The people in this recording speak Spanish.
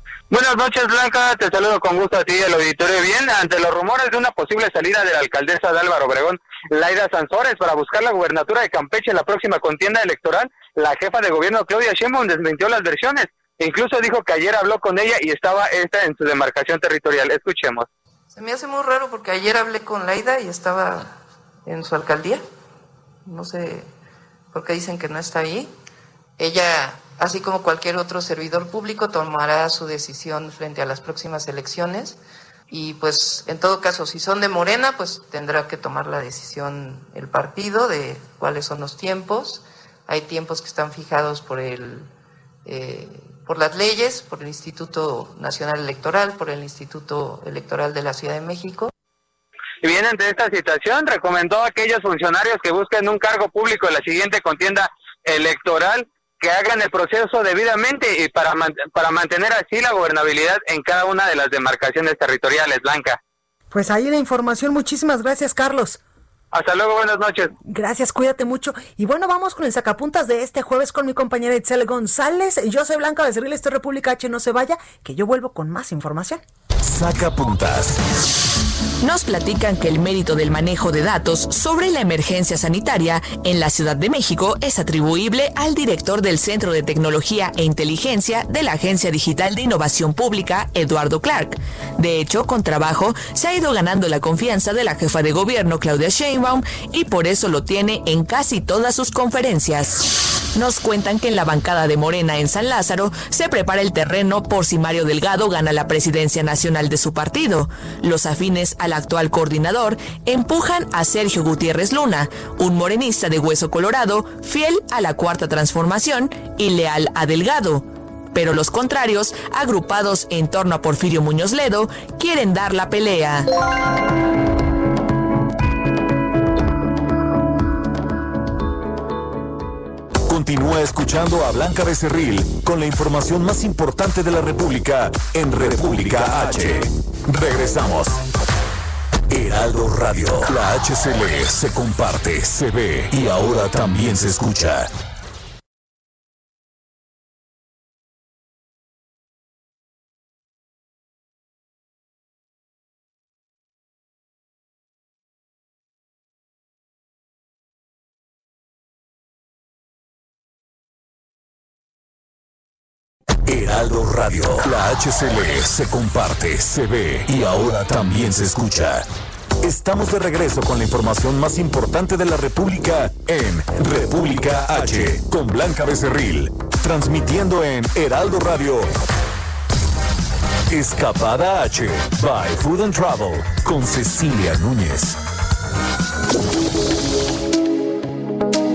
Buenas noches, Blanca. Te saludo con gusto a ti y al auditorio. Bien, ante los rumores de una posible salida de la alcaldesa de Álvaro Obregón, Laida Sansores, para buscar la gubernatura de Campeche en la próxima contienda electoral, la jefa de gobierno Claudia Sheinbaum desmintió las versiones. Incluso dijo que ayer habló con ella y estaba esta en su demarcación territorial. Escuchemos. Se me hace muy raro porque ayer hablé con Laida y estaba en su alcaldía. No sé por qué dicen que no está ahí. Ella así como cualquier otro servidor público, tomará su decisión frente a las próximas elecciones. Y pues en todo caso, si son de Morena, pues tendrá que tomar la decisión el partido de cuáles son los tiempos. Hay tiempos que están fijados por el eh, por las leyes, por el Instituto Nacional Electoral, por el Instituto Electoral de la Ciudad de México. Y bien, ante esta situación, recomendó a aquellos funcionarios que busquen un cargo público en la siguiente contienda electoral que hagan el proceso debidamente y para, para mantener así la gobernabilidad en cada una de las demarcaciones territoriales, Blanca. Pues ahí la información. Muchísimas gracias, Carlos. Hasta luego, buenas noches. Gracias, cuídate mucho. Y bueno, vamos con el sacapuntas de este jueves con mi compañera Itzel González. Yo soy Blanca Becerril, esto es República H, no se vaya, que yo vuelvo con más información. Sacapuntas. Nos platican que el mérito del manejo de datos sobre la emergencia sanitaria en la Ciudad de México es atribuible al director del Centro de Tecnología e Inteligencia de la Agencia Digital de Innovación Pública, Eduardo Clark. De hecho, con trabajo se ha ido ganando la confianza de la jefa de gobierno, Claudia Sheinbaum, y por eso lo tiene en casi todas sus conferencias. Nos cuentan que en la bancada de Morena en San Lázaro se prepara el terreno por si Mario Delgado gana la presidencia nacional de su partido. Los afines al actual coordinador empujan a Sergio Gutiérrez Luna, un morenista de hueso colorado, fiel a la cuarta transformación y leal a Delgado. Pero los contrarios, agrupados en torno a Porfirio Muñoz Ledo, quieren dar la pelea. Continúa escuchando a Blanca Becerril con la información más importante de la República en República H. Regresamos. Heraldo Radio, la HCL se comparte, se ve y ahora también se escucha. Heraldo Radio. La HCL se comparte, se ve y ahora también se escucha. Estamos de regreso con la información más importante de la República en República H con Blanca Becerril, transmitiendo en Heraldo Radio. Escapada H by Food and Travel con Cecilia Núñez.